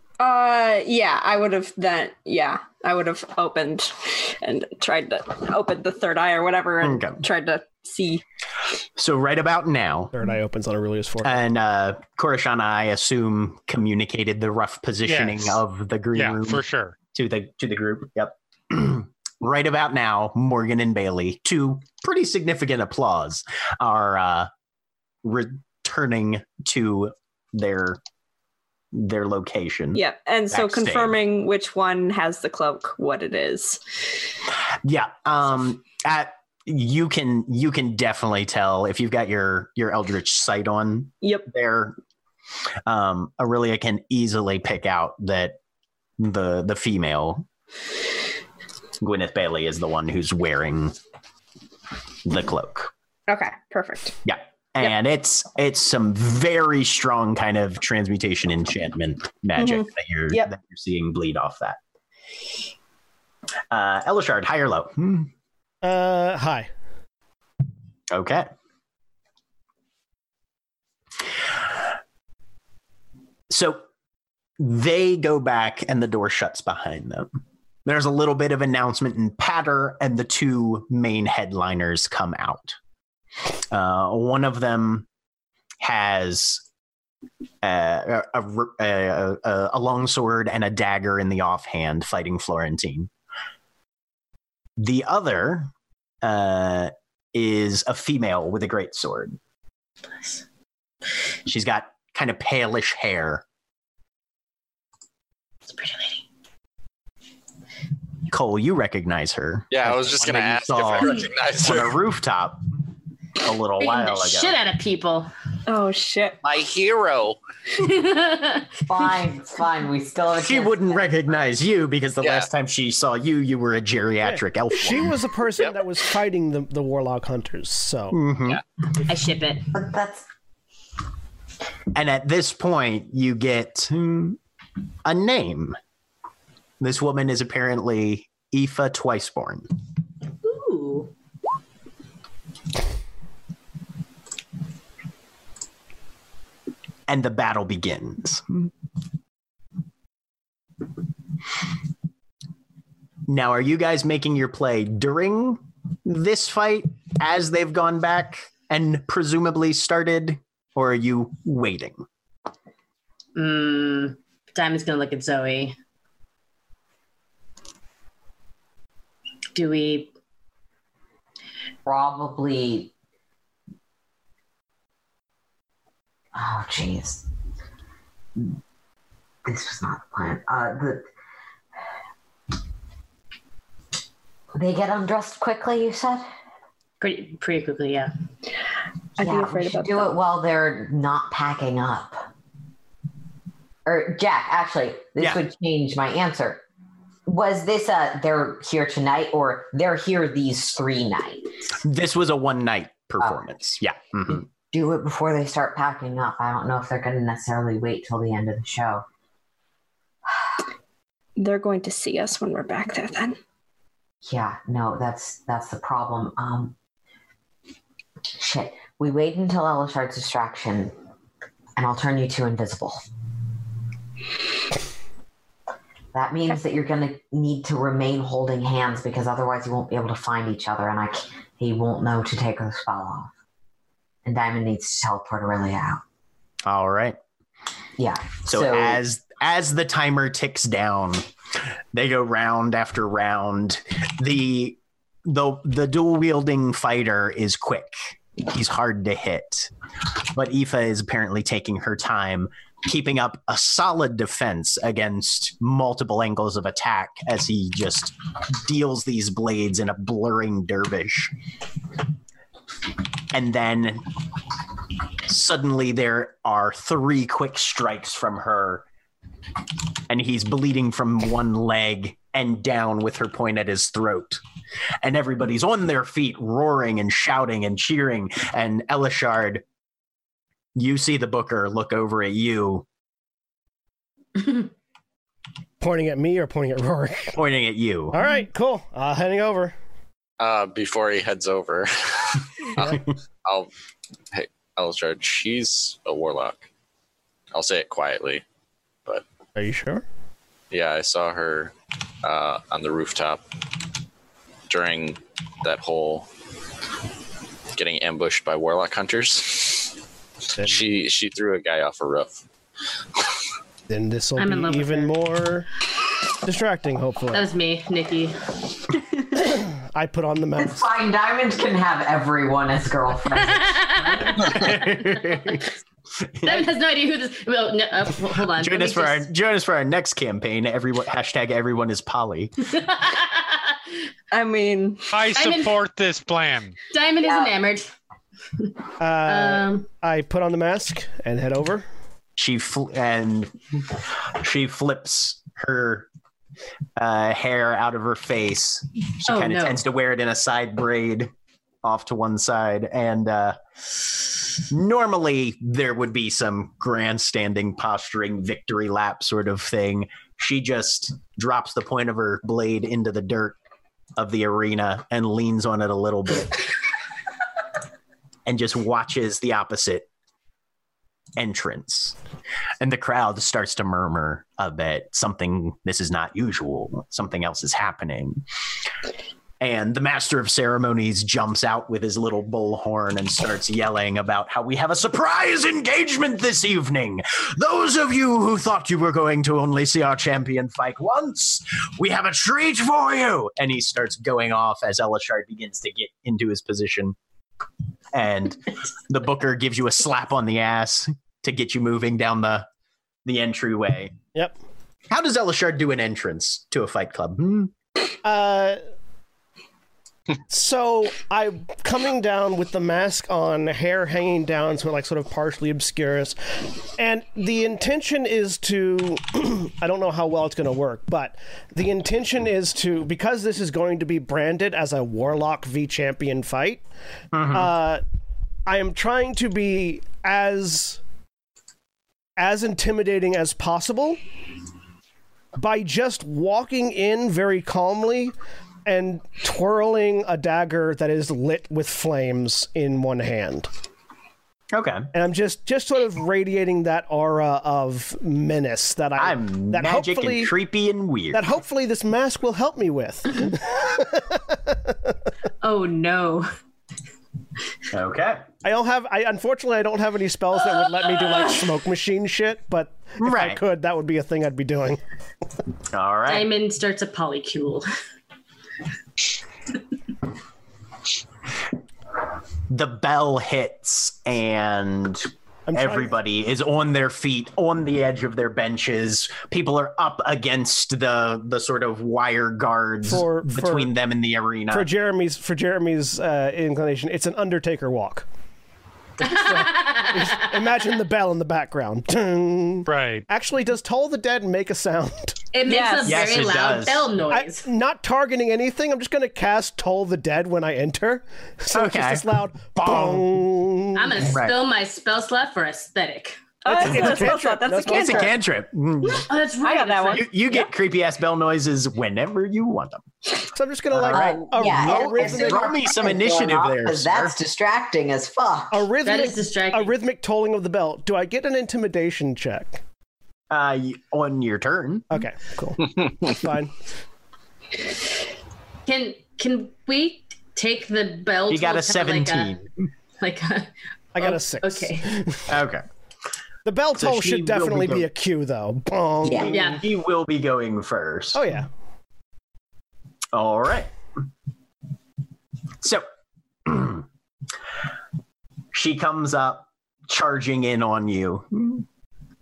Uh, yeah, I would have then. Yeah, I would have opened and tried to open the third eye or whatever and Okay. tried to see. so right about now Third eye opens on Aurelius Four. And uh, Coruscant, I assume, communicated the rough positioning Yes. of the green Yeah, room for sure. to the to the group. Yep. right about now, Morgan and Bailey, to pretty significant applause, are uh, returning to their their location. Yeah, and so Hmm. Backstage. confirming which one has the cloak, what it is. Yeah. Um. At you can you can definitely tell if you've got your your eldritch sight on Yep. there um aurelia can easily pick out that the the female gwyneth bailey is the one who's wearing the cloak Okay. Perfect. and it's it's some very strong kind of transmutation enchantment magic that you're Yep. that you're seeing bleed off that uh elishard high or low Hmm. Uh, hi. Okay. So they go back and the door shuts behind them. There's a little bit of announcement and patter, and the two main headliners come out. Uh, one of them has uh, a, a, a, a, a longsword and a dagger in the offhand fighting Florentine. The other uh, is a female with a great sword. She's got kind of palish hair. It's a pretty lady. Cole, you recognize her. Yeah, I As was the just one gonna that ask you if I saw recognize on a her. rooftop a little Beating while the ago. shit out of people. Oh shit. My hero. Fine, fine. We still have a She chance. wouldn't recognize you because the Yeah. last time she saw you, you were a geriatric elf. She was the person Yep. that was fighting the, the warlock hunters, so hmm I ship it. But that's And at this point, you get hmm, a name. This woman is apparently Aoife Twiceborn. Ooh. and the battle begins. Now, are you guys making your play during this fight as they've gone back and presumably started, or are you waiting? Mm, Diamond's gonna look at Zoe. Do we? probably. Oh, jeez. This was not the plan. Uh, the... They get undressed quickly, you said? Pretty, pretty quickly, yeah. I'd be yeah, afraid we should about do it while they're not packing up. Or Jack, actually, this Yeah. would change my answer. Was this a they're here tonight or they're here these three nights? This was a one night performance. Yeah. mhm. Do it before they start packing up. I don't know if they're going to necessarily wait till the end of the show. They're going to see us when we're back there then. Yeah, no, that's that's the problem. Um, shit, we wait until Elishard's distraction, and I'll turn you to invisible. That means that you're gonna need to remain holding hands because otherwise you won't be able to find each other, and I c- he won't know to take the spell off. And Diamond needs to teleport Aurelia out. All right. Yeah. So, as as the timer ticks down, they go round after round. The the the dual wielding fighter is quick. He's hard to hit. But Aoife is apparently taking her time, keeping up a solid defense against multiple angles of attack as he just deals these blades in a blurring dervish. And then suddenly there are three quick strikes from her and he's bleeding from one leg and down with her point at his throat and everybody's on their feet roaring and shouting and cheering and elishard you see the booker look over at you pointing at me or pointing at Rorik. pointing at you All right, cool. Uh, heading over. Uh, before he heads over, uh, I'll hey Elishard, she's a warlock. I'll say it quietly. Are you sure? Yeah, I saw her uh, on the rooftop during that whole getting ambushed by warlock hunters. Then- she she threw a guy off a roof. Then this will I'm in love be with even her. Uh, more distracting. Hopefully, That was me, Nikki. I put on the it's mask. fine. Diamond can have everyone as girlfriends. Diamond has no idea who this. Well, no, uh, hold on. join Let us me for our just- join us for our next campaign everyone hashtag everyone is polly I mean, I I'm in- support this plan. Diamond is Yeah. enamored. Uh, Um, I put on the mask and head over. she fl- and she flips her uh, hair out of her face. She Oh, kind of no. tends to wear it in a side braid off to one side, and uh, normally there would be some grandstanding, posturing, victory lap sort of thing. She just drops the point of her blade into the dirt of the arena and leans on it a little bit. And just watches the opposite entrance. And the crowd starts to murmur a bit something, this is not usual, something else is happening. And the master of ceremonies jumps out with his little bullhorn and starts yelling about how we have a surprise engagement this evening. Those of you who thought you were going to only see our champion fight once, we have a treat for you. And he starts going off as Elishard begins to get into his position. And the booker gives you a slap on the ass to get you moving down the the entryway. Yep. How does Elishard do an entrance to a fight club? Hmm? Uh, so I'm coming down with the mask on, hair hanging down, so it like sort of partially obscures. And the intention is to, I don't know how well it's going to work, but the intention is to because this is going to be branded as a warlock v champion fight. Uh, I am trying to be as as intimidating as possible by just walking in very calmly and twirling a dagger that is lit with flames in one hand. Okay. And I'm just just sort of radiating that aura of menace that I I'm that magic hopefully and creepy and weird. that hopefully this mask will help me with. Oh no. okay. I don't have I unfortunately I don't have any spells that would let me do like smoke machine shit, but if I Right. could that would be a thing I'd be doing. All right. Diamond starts a polycule. The bell hits and I'm trying- everybody is on their feet, on the edge of their benches. People are up against the the sort of wire guards For- for- between them and the arena. for Jeremy's for Jeremy's uh, inclination, it's an Undertaker walk. It's, uh, imagine the bell in the background. Ding. Right. Actually, does Toll the Dead make a sound? It makes Yes. a Yes, very it loud does. bell I, noise. not targeting anything. I'm just going to cast Toll the Dead when I enter. So it's just Okay. this loud Bong. bong. I, am gonna Right. spill my spell slot for aesthetic. Oh, that's, it's a that's, that's, cantrip. that's, That's a what it's a cantrip. cantrip. Mm. Oh, that's right. got that that's one. You, you get creepy ass bell noises whenever you want them. So I'm just going to Uh, like Alright. oh, a, Yeah, a and- rhythmic, Roll me some initiative there, Because sir. that's distracting as fuck. a That rhythmic, is distracting. a rhythmic tolling of the bell. Do I get an intimidation check? Uh, y- on your turn. Okay, cool. Fine. Can can we take the bell? You got tool a kinda 17. Like a, like a, I got Oh, a six. Okay. Okay. The bell So toll she should will definitely be be a cue, though. Bong. Yeah. Yeah. He will be going first. Oh, yeah. All right. So she comes up charging in on you.